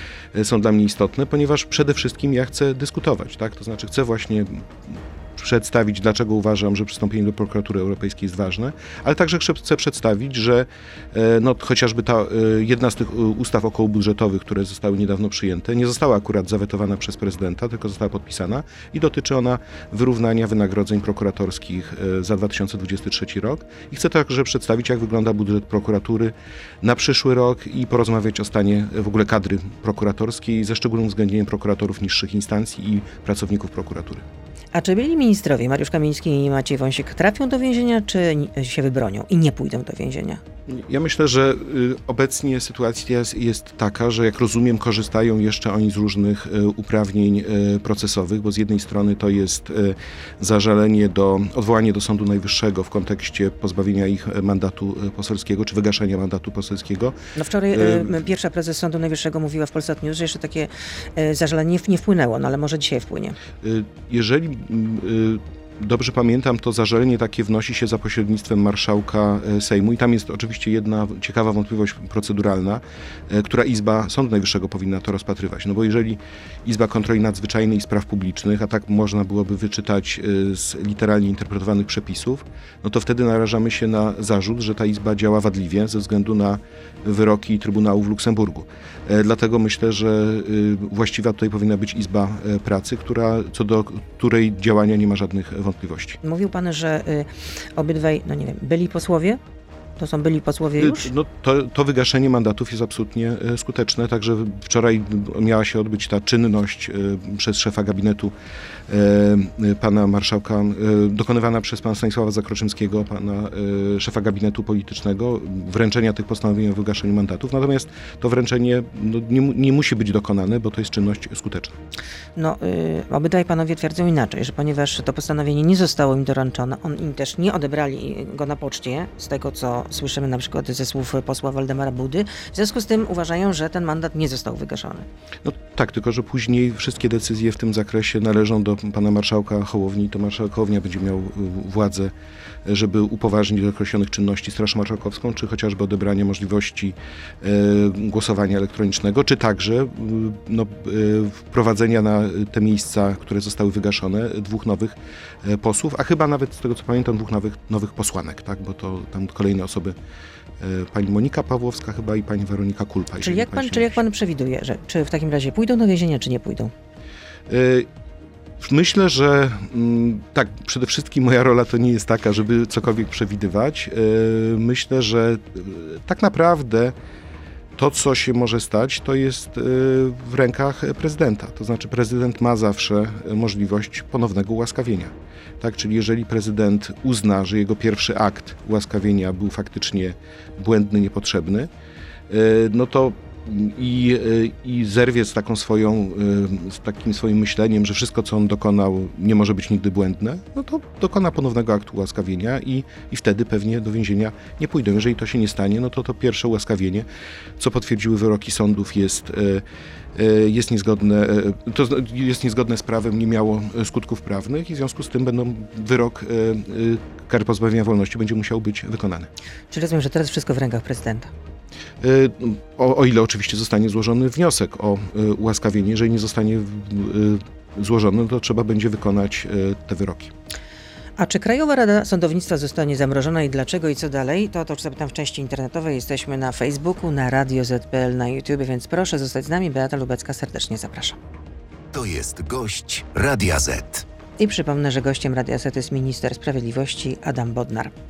są dla mnie istotne, ponieważ przede wszystkim ja chcę dyskutować, tak? To znaczy chcę właśnie przedstawić, dlaczego uważam, że przystąpienie do prokuratury europejskiej jest ważne, ale także chcę- przedstawić, że e, no, chociażby ta e, jedna z tych e, ustaw okołobudżetowych, które zostały niedawno przyjęte, nie została akurat zawetowana przez prezydenta, tylko została podpisana i dotyczy ona wyrównania wynagrodzeń prokuratorskich za 2023 rok. I chcę także przedstawić, jak wygląda budżet prokuratury na przyszły rok i porozmawiać o stanie w ogóle kadry prokuratorskiej, ze szczególnym uwzględnieniem prokuratorów niższych instancji i pracowników prokuratury. A czy byli ministrowie Mariusz Kamiński i Maciej Wąsik trafią do więzienia, czy się wybronią i nie pójdą do więzienia? Ja myślę, że y, obecnie sytuacja jest, jest taka, że jak rozumiem, korzystają jeszcze oni z różnych y, uprawnień y, procesowych, bo z jednej strony to jest y, zażalenie do, odwołanie do Sądu Najwyższego w kontekście pozbawienia ich y, mandatu y, poselskiego, czy wygaszenia mandatu poselskiego. No wczoraj e, pierwsza prezes Sądu Najwyższego mówiła w Polsat News, że jeszcze takie zażalenie nie, wpłynęło, no ale może dzisiaj wpłynie. Y, Jeżeli 嗯呃 dobrze pamiętam, to zażalenie takie wnosi się za pośrednictwem marszałka e, Sejmu i tam jest oczywiście jedna ciekawa wątpliwość proceduralna, e, która Izba Sądu Najwyższego powinna to rozpatrywać. No bo jeżeli Izba Kontroli Nadzwyczajnej i Spraw Publicznych, a tak można byłoby wyczytać e, z literalnie interpretowanych przepisów, no to wtedy narażamy się na zarzut, że ta Izba działa wadliwie ze względu na wyroki Trybunału w Luksemburgu. Dlatego myślę, że właściwa tutaj powinna być Izba Pracy, która, co do której działania nie ma żadnych wątpliwości. Mówił pan, że y, obydwaj, no nie wiem, byli posłowie? To są byli posłowie już? Y, No, to, to wygaszenie mandatów jest absolutnie e, skuteczne, także wczoraj miała się odbyć ta czynność przez szefa gabinetu pana marszałka, e, dokonywana przez pana Stanisława Zakroczymskiego, pana e, szefa gabinetu politycznego, wręczenia tych postanowień o wygaszeniu mandatów. Natomiast to wręczenie no, nie, nie musi być dokonane, bo to jest czynność skuteczna. No, y, obydwaj panowie twierdzą inaczej, że ponieważ to postanowienie nie zostało im doręczone, on im też nie odebrali go na poczcie, z tego co słyszymy na przykład ze słów posła Waldemara Budy, w związku z tym uważają, że ten mandat nie został wygaszony. No tak, tylko że później wszystkie decyzje w tym zakresie należą do pana marszałka Hołowni. To marszałek Hołownia będzie miał y, władzę, żeby upoważnić do określonych czynności Straż Marszałkowską, czy chociażby odebranie możliwości e, głosowania elektronicznego, czy także y, no, y, wprowadzenia na te miejsca, które zostały wygaszone, dwóch nowych posłów, a chyba nawet z tego co pamiętam dwóch nowych, nowych posłanek, tak, bo to tam kolejne osoby, pani Monika Pawłowska chyba i pani Weronika Kulpa. Czyli jak, pan, pamięć czyli jak pan przewiduje, że czy w takim razie pójdą do więzienia, czy nie pójdą? Y, Myślę, że mm, tak, przede wszystkim moja rola to nie jest taka, żeby cokolwiek przewidywać. Y, Myślę, że tak naprawdę to, co się może stać, to jest w rękach prezydenta. To znaczy, prezydent ma zawsze możliwość ponownego ułaskawienia. Tak, czyli jeżeli prezydent uzna, że jego pierwszy akt ułaskawienia był faktycznie błędny, niepotrzebny, y, no to i, y, i zerwie z taką swoją, y, z takim swoim myśleniem, że wszystko, co on dokonał, nie może być nigdy błędne, no to dokona ponownego aktu ułaskawienia i, i wtedy pewnie do więzienia nie pójdą. Jeżeli to się nie stanie, no to to pierwsze ułaskawienie, co potwierdziły wyroki sądów, jest, y, jest niezgodne, to jest niezgodne z prawem, nie miało skutków prawnych i w związku z tym będą wyrok kary pozbawienia wolności będzie musiał być wykonany. Czy rozumiem, że teraz wszystko w rękach prezydenta? Y, O, o ile oczywiście zostanie złożony wniosek o y, ułaskawienie. Jeżeli nie zostanie y, złożony, to trzeba będzie wykonać te wyroki. A czy Krajowa Rada Sądownictwa zostanie zamrożona i dlaczego i co dalej? To to już zapytam w części internetowej. Jesteśmy na Facebooku, na Radio ZPL, na YouTube, więc proszę zostać z nami. Beata Lubecka serdecznie zapraszam. To jest gość Radia Z. I przypomnę, że gościem Radia Z jest minister sprawiedliwości Adam Bodnar.